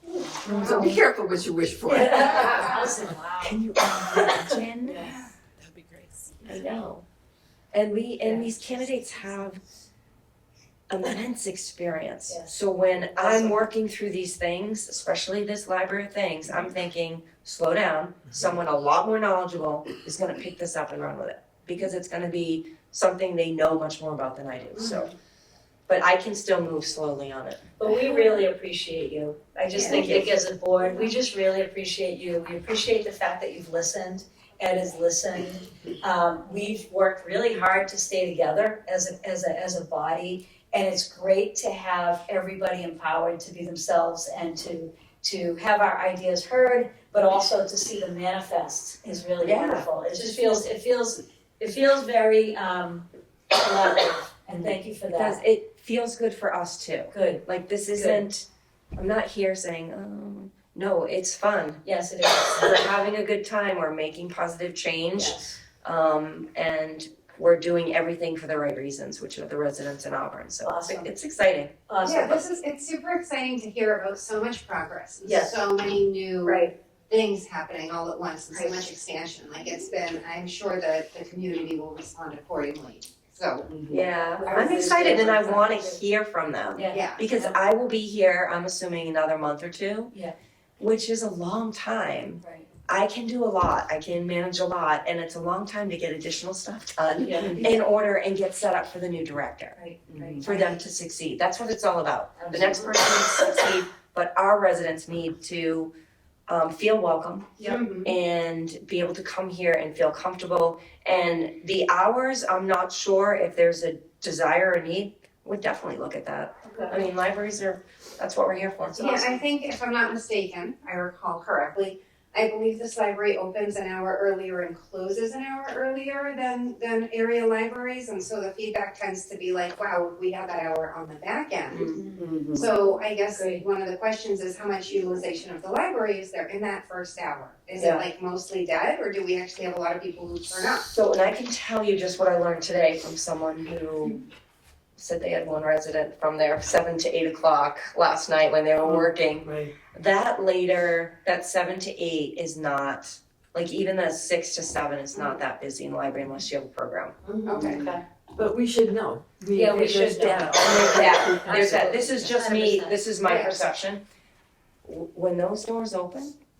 So be careful what you wish for. Can you imagine? That'd be great. I know. And we, and these candidates have immense experience. Yes. So when I'm working through these things, especially this library of things, I'm thinking, slow down. Someone a lot more knowledgeable is gonna pick this up and run with it. Because it's gonna be something they know much more about than I do, so. But I can still move slowly on it. But we really appreciate you. I just Yeah. think Thank it as a board, we just really appreciate you. We appreciate the fact that you've listened. Ed has listened. Um, we've worked really hard to stay together as a, as a, as a body. And it's great to have everybody empowered to be themselves and to, to have our ideas heard, but also to see them manifest is really Yeah. wonderful. It just feels, it feels, it feels very, um, collaborative. And thank you for Because that. it feels good for us too. Good. Like this isn't, I'm not here saying, oh, no, it's fun. Yes, it is. we're having a good time, we're making positive change, Yes. um, and we're doing everything for the right reasons, which are the residents in Auburn, so it's, Awesome. it's exciting. Yeah, Awesome. this is, it's super exciting to hear about so much progress. and Yes. So many new Right. things happening all at once and so Right. much expansion. Like it's been, I'm sure that the community will respond accordingly. So, Mm-hmm. Yeah, Ours I'm is excited and I different. wanna hear from them, Yeah. yeah. because Yeah. I will be here, I'm assuming another month or two. Yeah. Which is a long time, Right. I can do a lot, I can manage a lot, and it's a long time to get additional stuff done Yeah. in order and get set up for the new director, Right, right. for them to succeed, that's what it's all about. the next Absolutely. person needs to succeed, but our residents need to um, feel welcome Mm-hmm. Mhm. and be able to come here and feel comfortable. And the hours, I'm not sure if there's a desire or need, would definitely look at that. I mean, libraries are, that's what we're here for. Yeah, I think if I'm not mistaken, I recall correctly, I believe this library opens an hour earlier and closes an hour earlier than, than area libraries. And so the feedback tends to be like, wow, we have that hour on the back end. Mm-hmm. So I guess Great. one of the questions is how much utilization of the library is there in that first hour? Is it Yeah. like mostly dead or do we actually have a lot of people who turn up? So, and I can tell you just what I learned today from someone who said they had one resident from there seven to eight o'clock last night when they were working. Right. that later, that seven to eight is not, like even the six to seven is not that busy in the library unless you have a program. Okay. But we should know. Yeah, we there's should know. data. Yeah, There's that, this is just me, 100%. this is my Yeah. perception. W- When those doors open,